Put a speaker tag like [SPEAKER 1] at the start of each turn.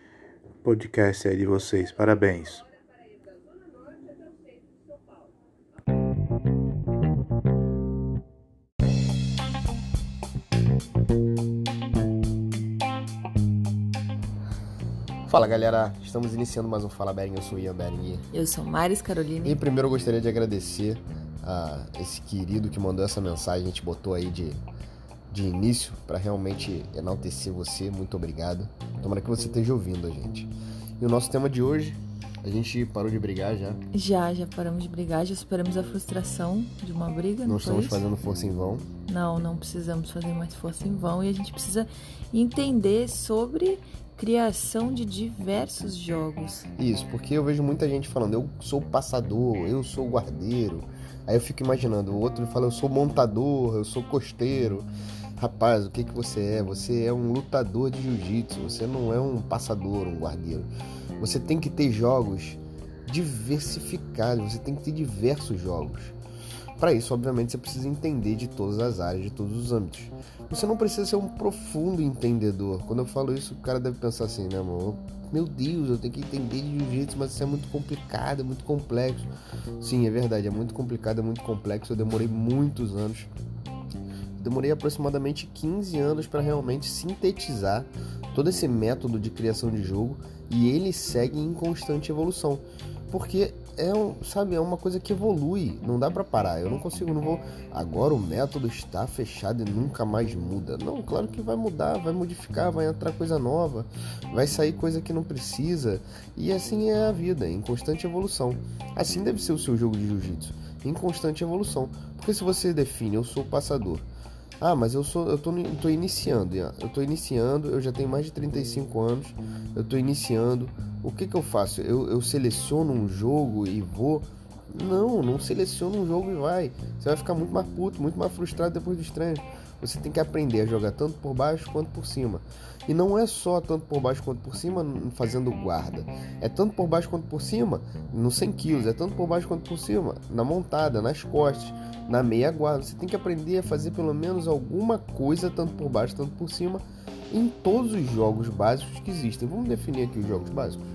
[SPEAKER 1] podcast aí de vocês. Parabéns.
[SPEAKER 2] Fala galera, estamos iniciando mais um Fala Bering, eu sou Ian Bering.
[SPEAKER 3] Eu sou Maris Caroline.
[SPEAKER 2] E primeiro eu gostaria de agradecer a esse querido que mandou essa mensagem, a gente botou aí de, de início para realmente enaltecer você, muito obrigado. Tomara que você esteja ouvindo a gente. E o nosso tema de hoje, a gente parou de brigar já.
[SPEAKER 3] Já, já paramos de brigar, já superamos a frustração de uma briga.
[SPEAKER 2] Não, estamos fazendo força em vão.
[SPEAKER 3] Não, não precisamos fazer mais força em vão e a gente precisa entender sobre criação de diversos jogos.
[SPEAKER 2] Isso, porque eu vejo muita gente falando, eu sou passador, eu sou guardeiro. Aí eu fico imaginando, o outro fala, eu sou montador, eu sou costeiro. Rapaz, o que, que você é? Você é um lutador de jiu-jitsu, você não é um passador, um guardeiro. Você tem que ter jogos diversificados, você tem que ter diversos jogos. Para isso, obviamente, você precisa entender de todas as áreas, de todos os âmbitos. Você não precisa ser um profundo entendedor. Quando eu falo isso, o cara deve pensar assim, né, amor? Meu Deus, eu tenho que entender de jiu-jitsu, mas isso é muito complicado, é muito complexo. Sim, é verdade, é muito complicado, é muito complexo. Eu demorei muitos anos. Demorei aproximadamente 15 anos para realmente sintetizar todo esse método de criação de jogo e ele segue em constante evolução. Porque é um, sabe, é uma coisa que evolui, não dá para parar. Eu não consigo, não vou. Agora o método está fechado e nunca mais muda. Não, claro que vai mudar, vai modificar, vai entrar coisa nova, vai sair coisa que não precisa. E assim é a vida, em constante evolução. Assim deve ser o seu jogo de jiu-jitsu, em constante evolução. Porque se você define, eu sou passador. Ah, mas eu sou eu tô, tô iniciando, eu tô iniciando, eu já tenho mais de 35 anos, eu tô iniciando o que, que eu faço? Eu, eu seleciono um jogo e vou. Não, não seleciona um jogo e vai. Você vai ficar muito mais puto, muito mais frustrado depois dos treinos. Você tem que aprender a jogar tanto por baixo quanto por cima. E não é só tanto por baixo quanto por cima fazendo guarda. É tanto por baixo quanto por cima no 100 quilos. É tanto por baixo quanto por cima na montada, nas costas, na meia guarda. Você tem que aprender a fazer pelo menos alguma coisa tanto por baixo, tanto por cima em todos os jogos básicos que existem. Vamos definir aqui os jogos básicos?